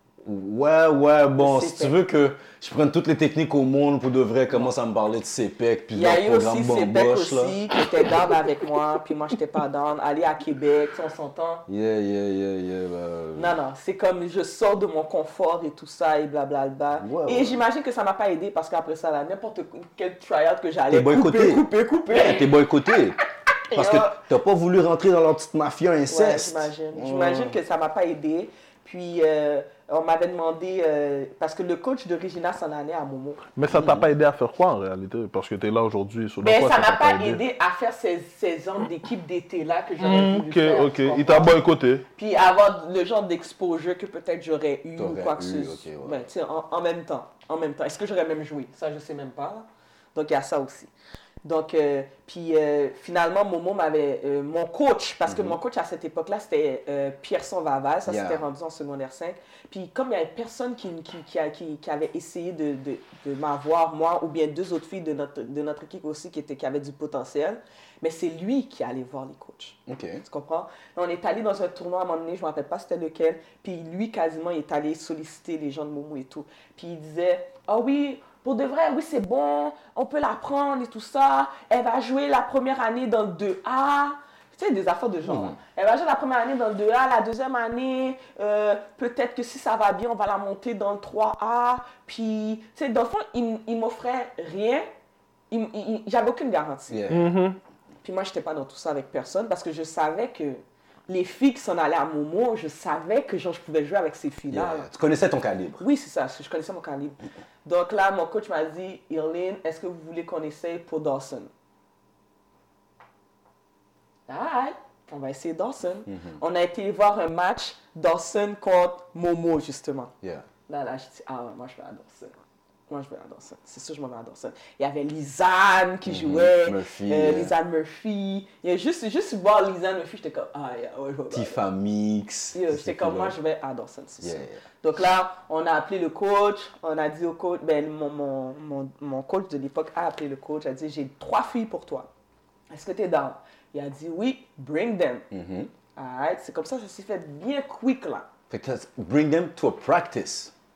Ouais, ouais, bon, Le si tu CPEC. veux que je prenne toutes les techniques au monde pour de vrai, commence à me parler de CPEC, puis Il de y a leur eu aussi programme Cipec Bamboche, là. aussi, qui était down avec moi, puis moi, je n'étais pas down. Aller à Québec, tu sais, on s'entend. Yeah, yeah, yeah, yeah. bah, Non, non, c'est comme je sors de mon confort et tout ça, et blablabla. Ouais, et ouais. j'imagine que ça m'a pas aidé parce qu'après ça, là, n'importe quel tryout que T'es j'allais, couper, boycotté. couper, couper. Ouais, T'es boycotté. Parce que t'as pas voulu rentrer dans leur petite mafia Ouais, Mm. inceste. j'imagine. Ouais. J'imagine que ça m'a pas aidé. Puis euh, on m'avait demandé, euh, parce que le coach d'Origina s'en allait à Momo. Mais ça t'a pas aidé à faire quoi en réalité Parce que t'es là aujourd'hui. sur Mais quoi Ben, ça m'a t'a pas aidé à faire ces saisons d'équipe d'été là que j'aurais Hmm, voulu Ok, faire, ok. tu Il comprends? t'a boycotté. Puis avoir le genre d'exposure que peut-être j'aurais eu ou T'aurais quoi que eu, ce ok, soit. ouais. Ben, tu sais, en, en même temps. En même temps. Est-ce que j'aurais même joué Ça, je sais même pas. là. Donc, il y a ça aussi. Donc, euh, puis euh, finalement, Momo m'avait. euh, mon coach, parce que mon coach à cette époque-là, c'était euh, Pierson Vavas, ça Mm-hmm. Yeah. s'était rendu en secondaire 5. Puis, comme il n'y avait personne qui, qui, qui, a- qui- qui avait essayé de, de, de m'avoir, moi ou bien deux autres filles de notre, de notre équipe aussi qui, étaient, qui avaient du potentiel, mais c'est lui qui allait voir les coachs. Ok. Tu comprends? On est allé dans un tournoi à un moment donné, je ne me rappelle pas c'était lequel, puis lui, quasiment, il est allé solliciter les gens de Momo et tout. Puis il disait Ah oui, pour de vrai, oui, c'est bon, on peut la prendre et tout ça. Elle va jouer la première année dans le 2A. Tu sais, des affaires de genre. hein. Elle va jouer la première année dans le 2A, la deuxième année, euh, peut-être que si ça va bien, on va la monter dans le 3A. Puis, tu sais, dans le fond, il, m- il m'offrait rien. Il m- il- il- J'avais aucune garantie. Yeah. Mm. Puis moi, je n'étais pas dans tout ça avec personne parce que je savais que les filles qui s'en allaient à Momo, je savais que genre, je pouvais jouer avec ces filles-là. Yeah. Tu connaissais ton calibre. Oui, c'est ça, je connaissais mon calibre. Donc là, mon coach m'a dit, Irline, est-ce que vous voulez qu'on essaye pour Dawson? Alright, on va essayer Dawson. On a été voir un match Dawson contre Momo, justement. Yeah. Là, là, je dis, ah ouais, moi, je vais à Dawson. Moi, je vais à Dawson. C'est sûr, je m'en vais à Dawson. Il y avait Lisanne qui jouait. Mhm. Murphy, euh, yeah. Lisanne Murphy. Il y a juste, juste voir Lisanne Murphy, j'étais comme, ah, yeah, ouais, je vais. Tifa Mix. Yo, ces J'étais comme, filles-là. moi, je vais à Dawson, c'est Yeah, sûr. yeah. Donc là, on a appelé le coach, on a dit au coach, ben, mon, mon, mon, mon coach de l'époque a appelé le coach, a dit J'ai trois filles pour toi. Est-ce que tu es down Il a dit Oui, bring them. Mhm. Alright, c'est comme ça, ça s'est fait bien quick là. Fait que t'as- bring them to a practice.